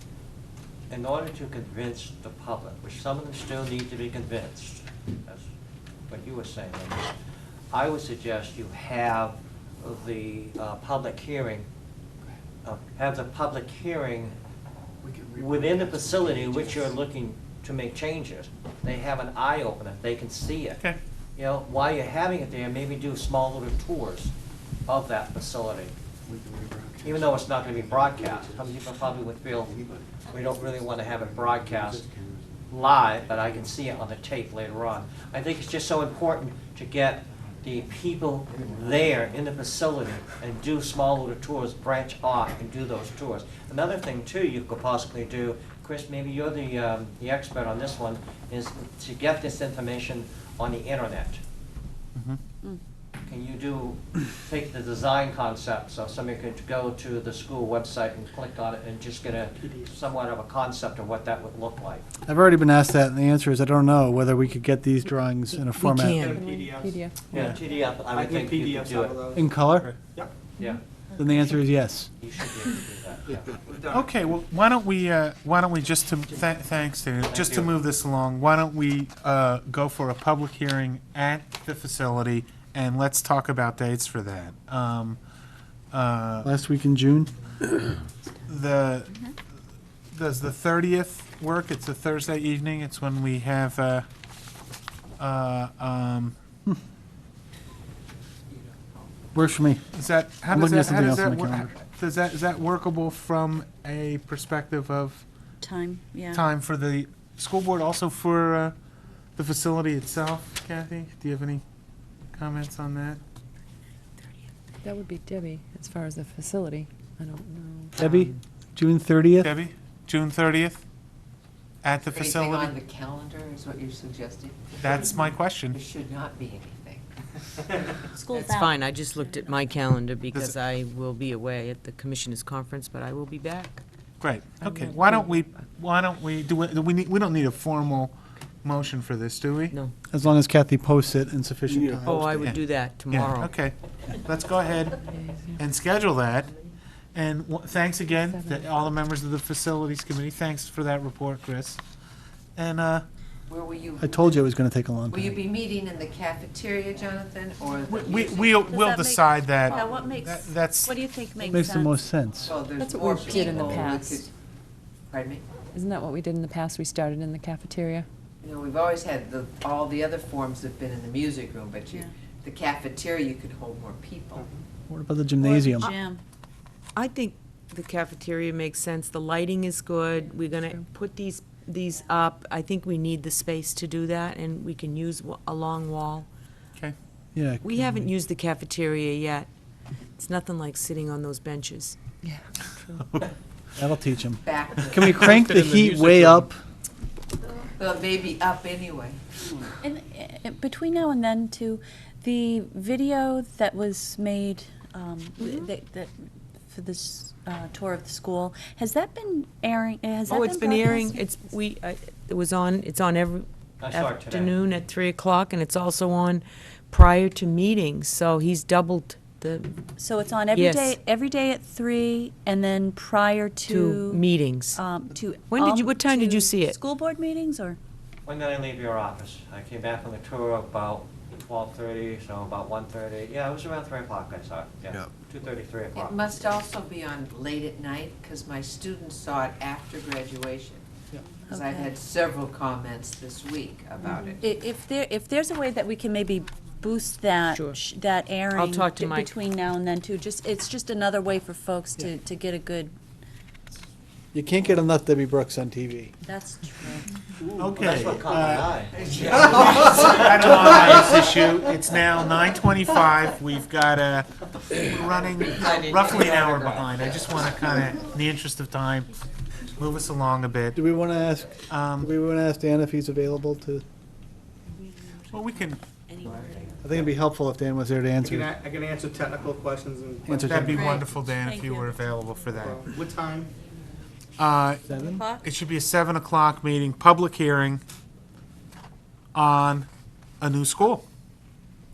in order to convince the public, which some of them still need to be convinced, that's what you were saying, Linda, I would suggest you have the uh, public hearing, uh, have the public hearing We could re- within the facility in which you're looking to make changes. They have an eye opener, they can see it. Okay. You know, while you're having it there, maybe do small little tours of that facility. We can rebroadcast. Even though it's not gonna be broadcast, some people probably would feel, Anybody. we don't really wanna have it broadcast live, but I can see it on the tape later on. I think it's just so important to get the people there in the facility and do small little tours, branch off and do those tours. Another thing too you could possibly do, Chris, maybe you're the, um, the expert on this one, is to get this information on the internet. Can you do, take the design concept, so somebody could go to the school website and click on it and just get a somewhat of a concept of what that would look like? I've already been asked that, and the answer is I don't know whether we could get these drawings in a format can. PDF. Yeah, TDF, I I would can think you PDF could do some of it. those. in color. Yep, Yeah, Then the answer is yes. you should be able to do that, we've done it. Okay, well, why don't we, uh, why don't we, just to, tha- thanks, Dana, just to you. move this along, why don't we uh, go for a public hearing at the facility, and let's talk about dates for that. Um, uh, Last week in June. The, does the thirtieth work? It's a Thursday evening, it's when we have, uh, uh, um, Works for me. is that, how I'm does looking that, at how does that, something else on my wor- does that, is that workable from a perspective of Time, yeah. time for the school board, also for uh, the facility itself. Kathy, do you have any comments on that? That would be Debbie, as far as the facility. I don't know. Debbie, June 30th. Debbie, June thirtieth, at the Anything on the facility? calendar is what you're suggesting? That's my There question. should not be anything. School's out. That's fine. It's fine, I just looked at my calendar because Does- I will be away at the commissioners' conference, but I will be back. Great, okay, why don't we, why don't we, do we, do we need, we don't need a formal motion for this, do we? No. As long as Kathy posts it in sufficient time. Oh, I Yeah. would do that Yeah, tomorrow. Okay, let's go ahead and schedule that. And w- thanks again to all the members of the facilities committee, thanks for that report, Chris. And, uh, Where will you, I told you it was going to take a long will you time. be meeting in the cafeteria, Jonathan, or? the we, we, music- we'll- Does we'll that make- decide that. Now, what makes, That- that's- what do you think makes sense? Makes the most sense. Well, there's That's what more we did in the people. We past. could- Pardon me? Isn't that what we did in the past? We started in the cafeteria? You know, we've always had the, all the other forms have been in the music room, but you, Yeah. the cafeteria, you could hold more people. What about the gymnasium? Jim, I think the cafeteria makes sense, the lighting is good, we're gonna put these, these up. I think we need the space to do that, and we can use wa- a long wall. Okay. Yeah. We Mm-hmm. haven't used the cafeteria yet. It's nothing like sitting on those benches. That'll teach Mm-hmm. them. Back, to- Can we crank the heat way up? well, maybe up anyway. and, uh, between now and then too, the video that was made, um, Mm-hmm. that, that, for this, uh, tour of the school, has that been airing, has that been Oh, it's been airing, broadcast? it's, we, I- it was on, it's on every I saw it today. afternoon at 3 o'clock, and it's also on prior to meetings, so he's doubled the, So it's on every Yes. day, every day at three, and then prior to to, meetings. um, to. When did you- all- what time did you to see it? School board meetings, or? When did I leave your office? I came back on the tour about twelve thirty, so about one thirty, yeah, it was around three o'clock I saw it, yeah, Yeah. two thirty, three It o'clock. must also be on late at night, because my students saw it after graduation. Because I've Okay. had several comments this week Mm-hmm. about it. I- If there, if there's a way that we can maybe boost that, Sure. sh- that airing. talk to d- Mike. Between now and then too, just, it's just another way for folks to, to get a good, You can't get enough Debbie Brooks on TV. that's true. Okay. That's what caught my eye. uh, item on this issue. It's now nine twenty-five. We've got a, we're running roughly an hour behind. I just want to kind of, in the interest of time, move us along a bit. Do we want to ask? Do Um, we want to ask Dan if he's available to? well, we can, I think it'd be helpful if Dan was there to I can, answer. a- I can answer technical questions and. Answer that'd be Great. wonderful, Dan, if Thank you you. were available for that. What time? Uh, Seven. it should be a seven o'clock meeting, public hearing on a new school.